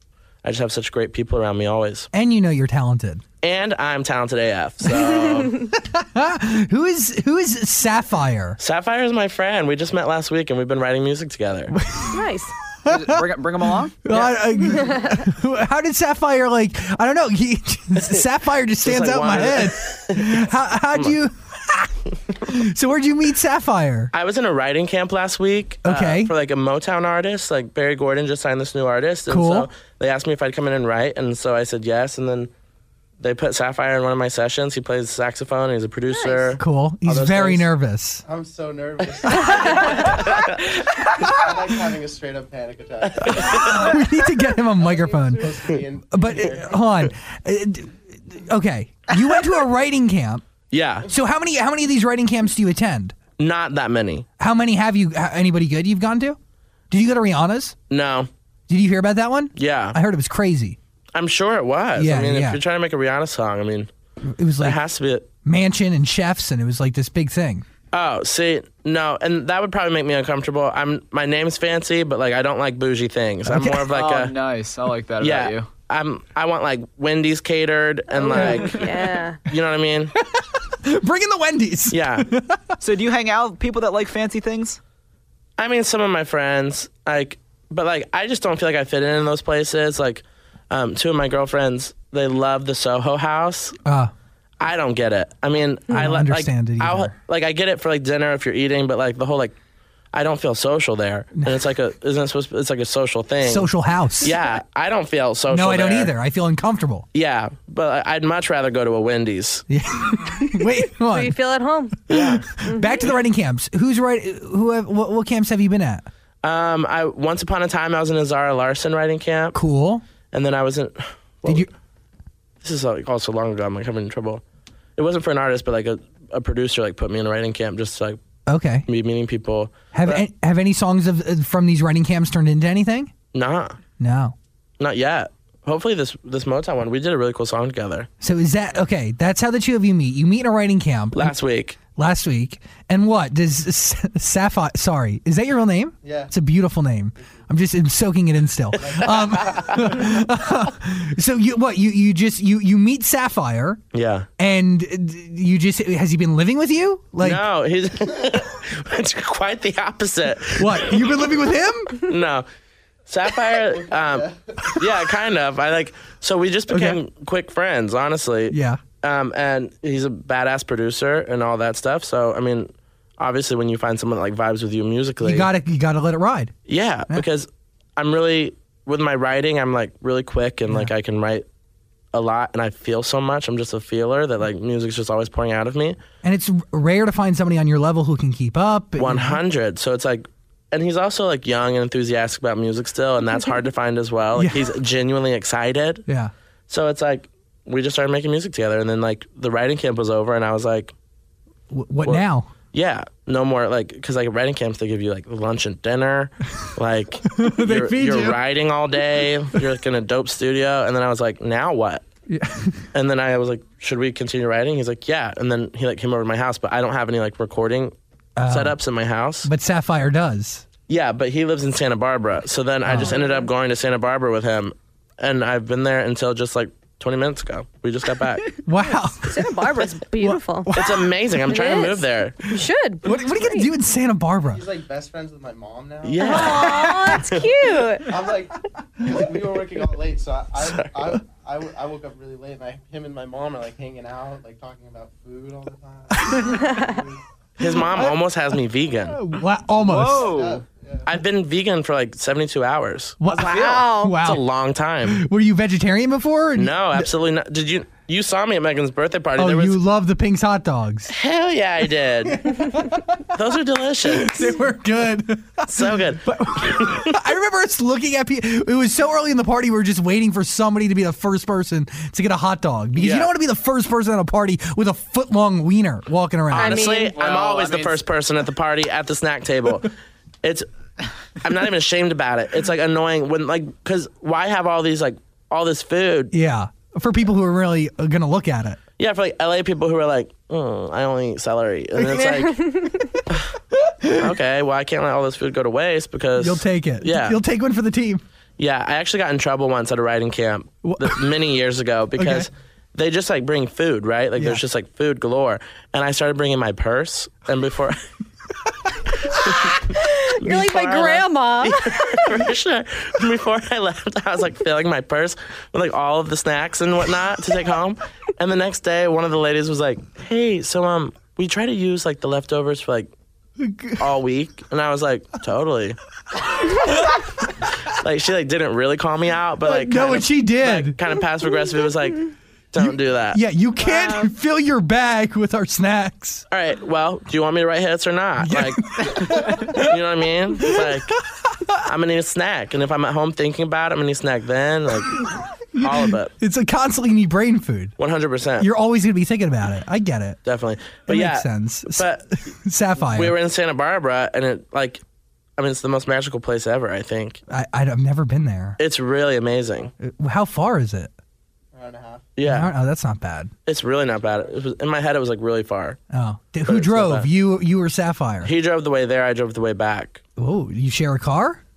I just have such great people around me always. And you know you're talented. And I'm talented AF. So Who is who is Sapphire? Sapphire is my friend. We just met last week and we've been writing music together. Nice. bring, bring them along. Uh, how did Sapphire like? I don't know. He, Sapphire just Just, stands like, out in my head. How how'd you? So where'd you meet Sapphire? I was in a writing camp last week. uh, Okay. for like a Motown artist. Like Berry Gordy just signed this new artist. And Cool. so they asked me if I'd come in and write. And so I said yes. And then they put Sapphire in one of my sessions. He plays saxophone. He's a producer. Cool. He's very things. nervous. I'm so nervous. I'm like having a straight up panic attack. we need to get him a microphone. Supposed to be in- But uh, hold on. Uh, d- Okay, you went to a writing camp. Yeah. So how many how many of these writing camps do you attend? Not that many. How many have you? Anybody good you've gone to? Did you go to Rihanna's? No. Did you hear about that one? Yeah. I heard it was crazy. I'm sure it was. Yeah, I mean, yeah. if you're trying to make a Rihanna song, I mean, It was like it like has to be. A, mansion and chefs, and it was like this big thing. oh, see, no, and that would probably make me uncomfortable. I'm my name's fancy, but like I don't like bougie things. I'm more of like oh, a nice. I like that about yeah. you. I'm I want like Wendy's catered and like Yeah. you know what I mean? Bring in the Wendy's. Yeah. So do you hang out with people that like fancy things? I mean, some of my friends, like, but like, I just don't feel like I fit in in those places. Like, um, two of my girlfriends, they love the Soho House. Uh, I don't get it. I mean, I, don't li- understand like, it I'll, like, I get it for like dinner if you're eating, but like the whole like, I don't feel social there, and it's like a isn't it supposed? To, it's like a social thing. social house. Yeah, I don't feel social. No, I don't there. either. I feel uncomfortable. Yeah, but I'd much rather go to a Wendy's. Wait, hold So you feel at home. Yeah. Back to the writing camps. Who's right? Who? Have, what, what camps have you been at? Um, I once upon a time I was in a Zara Larsson writing camp, Cool. and then I was in. Did you? this is like also long ago. I'm like having trouble. It wasn't for an artist, but like a, a producer like put me in a writing camp just to, like Okay. me meeting people. Have But- an- have any songs of uh, from these writing camps turned into anything? Nah, No. not yet. Hopefully this this Motown one. We did a really cool song together So is that okay? That's how the two of you meet. You meet in a writing camp last week. Last week, and what does Sapphire? Sorry, is that your real name? Yeah. it's a beautiful name. I'm just I'm soaking it in still. Um, so you what you you just you you meet Sapphire, Yeah. and you just has he been living with you? Like no, he's it's quite the opposite. what? You've been living with him? No. Sapphire, um, yeah, kind of. I like so we just became quick friends, honestly. Yeah. Um, and he's a badass producer and all that stuff. So I mean, obviously, when you find someone that like vibes with you musically, You got to you got to let it ride. Yeah, because I'm really with my writing. I'm like really quick and like I can write a lot, and I feel so much. I'm just a feeler that like music's just always pouring out of me. And it's rare to find somebody on your level who can keep up. 100. So it's like, and he's also like young and enthusiastic about music still, and that's hard to find as well. Like Yeah. he's genuinely excited. Yeah. So it's like we just started making music together, and then like the writing camp was over, and I was like, Wh- What Well- now? yeah, no more like because like writing camps they give you like lunch and dinner, like you're, feed you're you. writing all day, you're like in a dope studio, and then I was like, now what? Yeah. and then I was like, should we continue writing? He's like, yeah, and then he like came over to my house, but I don't have any like recording oh. setups in my house. But Sapphire does. Yeah, but he lives in Santa Barbara, so then I just oh. ended up going to Santa Barbara with him, and I've been there until just like 20 minutes ago. We just got back. Wow. Santa Barbara's beautiful. it's amazing. I'm It trying to is. move there. You should. What, what are you gonna do in Santa Barbara? He's like best friends with my mom now. Yeah. Aw, that's cute. I'm like, like, we were working all late, so I I, I, I, w- I woke up really late, and I, him and my mom are like hanging out, like talking about food all the time. His mom almost has me vegan. Wow, almost. Whoa. I've been vegan for like 72 hours. What? Wow. It's a long time. Were you vegetarian before? No, absolutely not. Did you? You saw me at Megan's birthday party. Oh, there was you love the Pink's hot dogs. hell yeah, I did. Those are delicious. They were good. So good. I remember us looking at people. It was so early in the party, we were just waiting for somebody to be the first person to get a hot dog because you Yeah. don't want to be the first person at a party with a foot long wiener walking around. Honestly, mean- I'm Well, always I the first person at the party at the snack table. It's I'm not even ashamed about it. It's like annoying when like cuz why have all these like all this food? yeah, for people who are really going to look at it. Yeah, for like LA people who are like, mm, I only eat celery. And it's like Okay, well I can't let all this food go to waste because You'll take it. Yeah. You'll take one for the team. Yeah, I actually got in trouble once at a writing camp many years ago because Okay. they just like bring food, right? Like Yeah. there's just like food galore. And I started bringing my purse and before You're like my Before I left- grandma. for sure. Before I left, I was like filling my purse with like all of the snacks and whatnot to take home. And the next day, one of the ladies was like, "Hey, so um, we try to use like the leftovers for like all week," and I was like, "Totally." like she like didn't really call me out, but like no, kind what of, she did. kind of passive aggressive. It was like, "Don't do that." yeah, you can't fill your bag with our snacks. All right. Well, do you want me to write hits or not? Like, you know what I mean? It's like I'm gonna need a snack, and if I'm at home thinking about it, I'm gonna need a snack then. Like all of it, It's a constantly need brain food. 100. percent You're always going to be thinking about it. I get it. Definitely. But It yeah, makes sense. But Sapphire. we were in Santa Barbara, and it like, I mean, it's the most magical place ever. I think I, I've never been there. it's really amazing. Uh, how far is it? Hour and a half. Yeah, Oh, that's not bad. it's really not bad. It was, in my head, it was like really far. Oh, Th- But who it's not drove? bad. You, you or Sapphire? He drove the way there. I drove the way back. Oh, you share a car?